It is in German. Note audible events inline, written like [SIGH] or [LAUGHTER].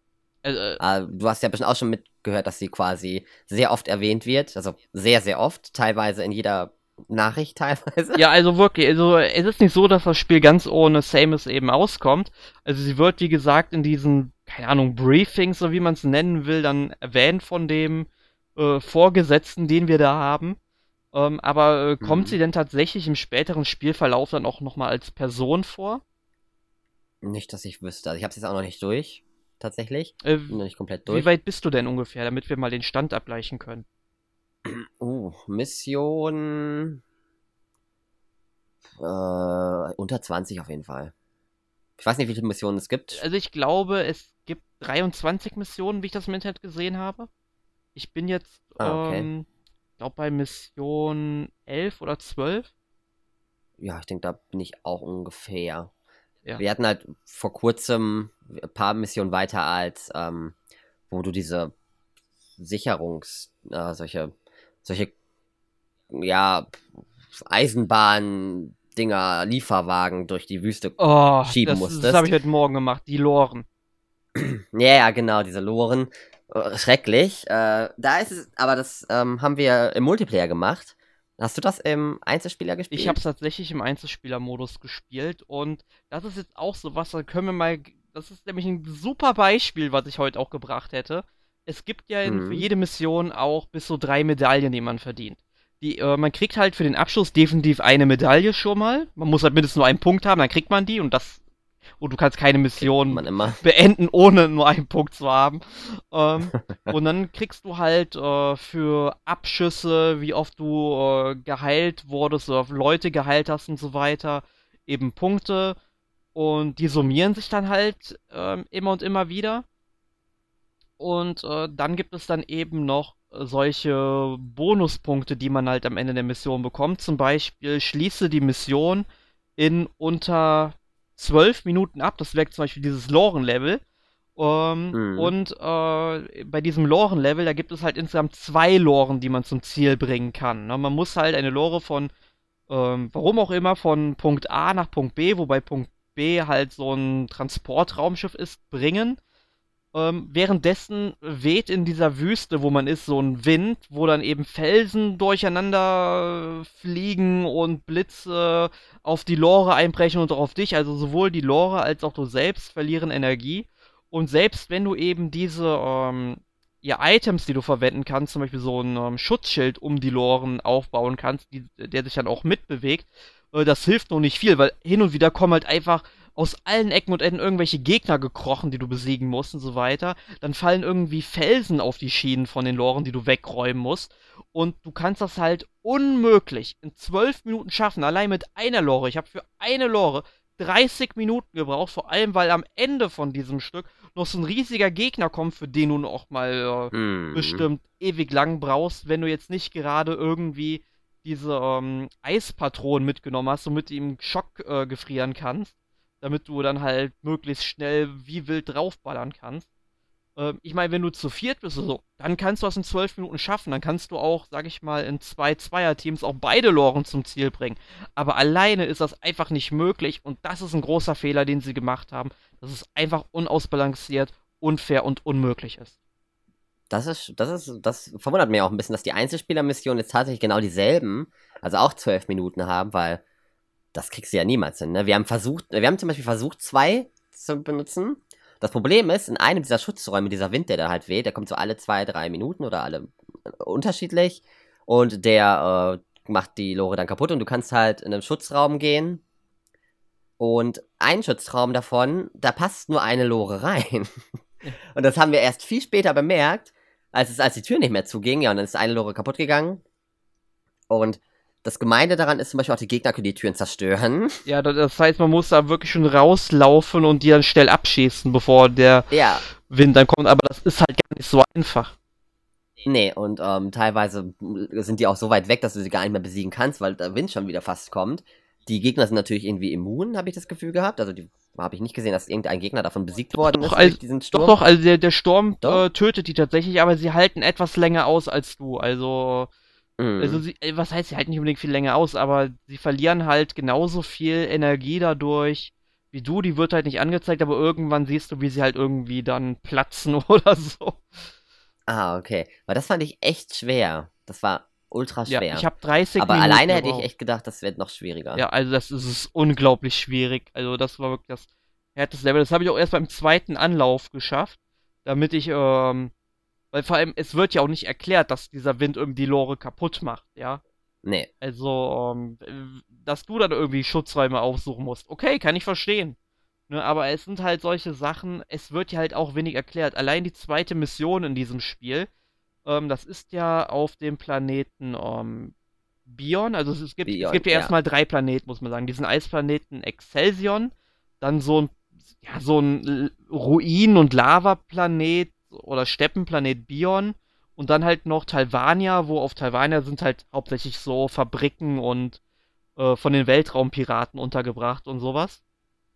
Äh, äh, du hast ja bestimmt auch schon mitgehört, dass sie quasi sehr oft erwähnt wird. Also sehr, sehr oft. Teilweise in jeder Nachricht teilweise. Ja, also wirklich, also es ist nicht so, dass das Spiel ganz ohne Samus eben auskommt. Also sie wird, wie gesagt, in diesen, keine Ahnung, Briefings, so wie man es nennen will, dann erwähnt von dem äh, Vorgesetzten, den wir da haben. Ähm, aber äh, kommt mhm. sie denn tatsächlich im späteren Spielverlauf dann auch nochmal als Person vor? Nicht, dass ich wüsste. Also ich habe es jetzt auch noch nicht durch, tatsächlich. Äh, noch nicht komplett durch. Wie weit bist du denn ungefähr, damit wir mal den Stand abgleichen können? [CLEARS THROAT] Uh, Mission. Äh, unter 20 auf jeden Fall. Ich weiß nicht, wie viele Missionen es gibt. Also ich glaube, es gibt 23 Missionen, wie ich das im Internet gesehen habe. Ich bin jetzt ah, okay. ähm, glaube bei Mission 11 oder 12. Ja, ich denke, da bin ich auch ungefähr. Ja. Wir hatten halt vor kurzem ein paar Missionen weiter als, ähm, wo du diese Sicherungs, äh, solche, solche, ja, Eisenbahn-Dinger, Lieferwagen durch die Wüste oh, schieben das, musstest. Das habe ich heute Morgen gemacht, die Loren. Ja, ja, genau, diese Loren. Äh, schrecklich. Äh, da ist es, aber das ähm, haben wir im Multiplayer gemacht. Hast du das im Einzelspieler gespielt? Ich habe es tatsächlich im Einzelspieler-Modus gespielt und das ist jetzt auch so was, da können wir mal. Das ist nämlich ein super Beispiel, was ich heute auch gebracht hätte. Es gibt ja mhm. für jede Mission auch bis zu drei Medaillen, die man verdient. Die, äh, man kriegt halt für den Abschluss definitiv eine Medaille schon mal. Man muss halt mindestens nur einen Punkt haben, dann kriegt man die und das und du kannst keine Mission [LAUGHS] beenden, ohne nur einen Punkt zu haben. Ähm, [LAUGHS] und dann kriegst du halt äh, für Abschüsse, wie oft du äh, geheilt wurdest oder Leute geheilt hast und so weiter, eben Punkte. Und die summieren sich dann halt äh, immer und immer wieder. Und äh, dann gibt es dann eben noch solche Bonuspunkte, die man halt am Ende der Mission bekommt. Zum Beispiel schließe die Mission in unter zwölf Minuten ab. Das wäre zum Beispiel dieses Loren-Level. Ähm, mhm. Und äh, bei diesem Loren-Level, da gibt es halt insgesamt zwei Loren, die man zum Ziel bringen kann. Ne? Man muss halt eine Lore von, ähm, warum auch immer, von Punkt A nach Punkt B, wobei Punkt B halt so ein Transportraumschiff ist, bringen. Ähm, währenddessen weht in dieser Wüste, wo man ist, so ein Wind, wo dann eben Felsen durcheinander fliegen und Blitze auf die Lore einbrechen und auch auf dich. Also sowohl die Lore als auch du selbst verlieren Energie. Und selbst wenn du eben diese ähm, ja, Items, die du verwenden kannst, zum Beispiel so ein ähm, Schutzschild um die Loren aufbauen kannst, die, der sich dann auch mitbewegt, äh, das hilft noch nicht viel, weil hin und wieder kommen halt einfach aus allen Ecken und Enden irgendwelche Gegner gekrochen, die du besiegen musst und so weiter. Dann fallen irgendwie Felsen auf die Schienen von den Loren, die du wegräumen musst. Und du kannst das halt unmöglich in zwölf Minuten schaffen, allein mit einer Lore. Ich habe für eine Lore 30 Minuten gebraucht, vor allem weil am Ende von diesem Stück noch so ein riesiger Gegner kommt, für den du noch mal äh, hm. bestimmt ewig lang brauchst, wenn du jetzt nicht gerade irgendwie diese ähm, Eispatronen mitgenommen hast, damit du ihm Schock äh, gefrieren kannst, damit du dann halt möglichst schnell wie wild draufballern kannst. Ähm, ich meine, wenn du zu viert bist so, dann kannst du das in zwölf Minuten schaffen. Dann kannst du auch, sag ich mal, in zwei Zweierteams auch beide Loren zum Ziel bringen. Aber alleine ist das einfach nicht möglich und das ist ein großer Fehler, den sie gemacht haben, dass es einfach unausbalanciert, unfair und unmöglich ist. Das ist, das ist, das verwundert mich auch ein bisschen, dass die Einzelspielermissionen jetzt tatsächlich genau dieselben, also auch zwölf Minuten haben, weil das kriegst du ja niemals hin. Ne? Wir haben versucht, wir haben zum Beispiel versucht, zwei zu benutzen das Problem ist, in einem dieser Schutzräume, dieser Wind, der da halt weht, der kommt so alle zwei, drei Minuten oder alle äh, unterschiedlich und der äh, macht die Lore dann kaputt und du kannst halt in einen Schutzraum gehen und ein Schutzraum davon, da passt nur eine Lore rein. und das haben wir erst viel später bemerkt, als es als die Tür nicht mehr zuging, ja, und dann ist eine Lore kaputt gegangen. Und das Gemeinde daran ist zum Beispiel auch, die Gegner können die Türen zerstören. Ja, das heißt, man muss da wirklich schon rauslaufen und die dann schnell abschießen, bevor der ja. Wind dann kommt. Aber das ist halt gar nicht so einfach. Nee, und ähm, teilweise sind die auch so weit weg, dass du sie gar nicht mehr besiegen kannst, weil der Wind schon wieder fast kommt. Die Gegner sind natürlich irgendwie immun, habe ich das Gefühl gehabt. Also die habe ich nicht gesehen, dass irgendein Gegner davon besiegt worden doch, ist also, durch diesen Sturm. Doch, doch, also der, der Sturm äh, tötet die tatsächlich, aber sie halten etwas länger aus als du. Also Mhm. Also sie, äh, was heißt, sie halten nicht unbedingt viel länger aus, aber sie verlieren halt genauso viel Energie dadurch wie du. Die wird halt nicht angezeigt, aber irgendwann siehst du, wie sie halt irgendwie dann platzen [LAUGHS] oder so. Ah, okay. Weil das fand ich echt schwer. Das war ultra schwer. Ja, ich habe 30 Aber Minuten alleine hätte ich echt gedacht, das wird noch schwieriger. Ja, also das ist, ist unglaublich schwierig. Also das war wirklich das härteste Level. Das habe ich auch erst beim zweiten Anlauf geschafft, damit ich ähm, weil vor allem, es wird ja auch nicht erklärt, dass dieser Wind irgendwie die Lore kaputt macht, ja? Nee. Also, ähm, dass du dann irgendwie Schutzräume aufsuchen musst. Okay, kann ich verstehen. Ne, aber es sind halt solche Sachen, es wird ja halt auch wenig erklärt. Allein die zweite Mission in diesem Spiel, ähm, das ist ja auf dem Planeten ähm, Bion. Also es gibt, Bion, es gibt ja, ja erstmal drei Planeten, muss man sagen. Diesen Eisplaneten Excelsion, dann so ein, ja, so ein Ruin- und Lavaplanet oder Steppenplanet Bion und dann halt noch Talvania, wo auf Talvania sind halt hauptsächlich so Fabriken und äh, von den Weltraumpiraten untergebracht und sowas.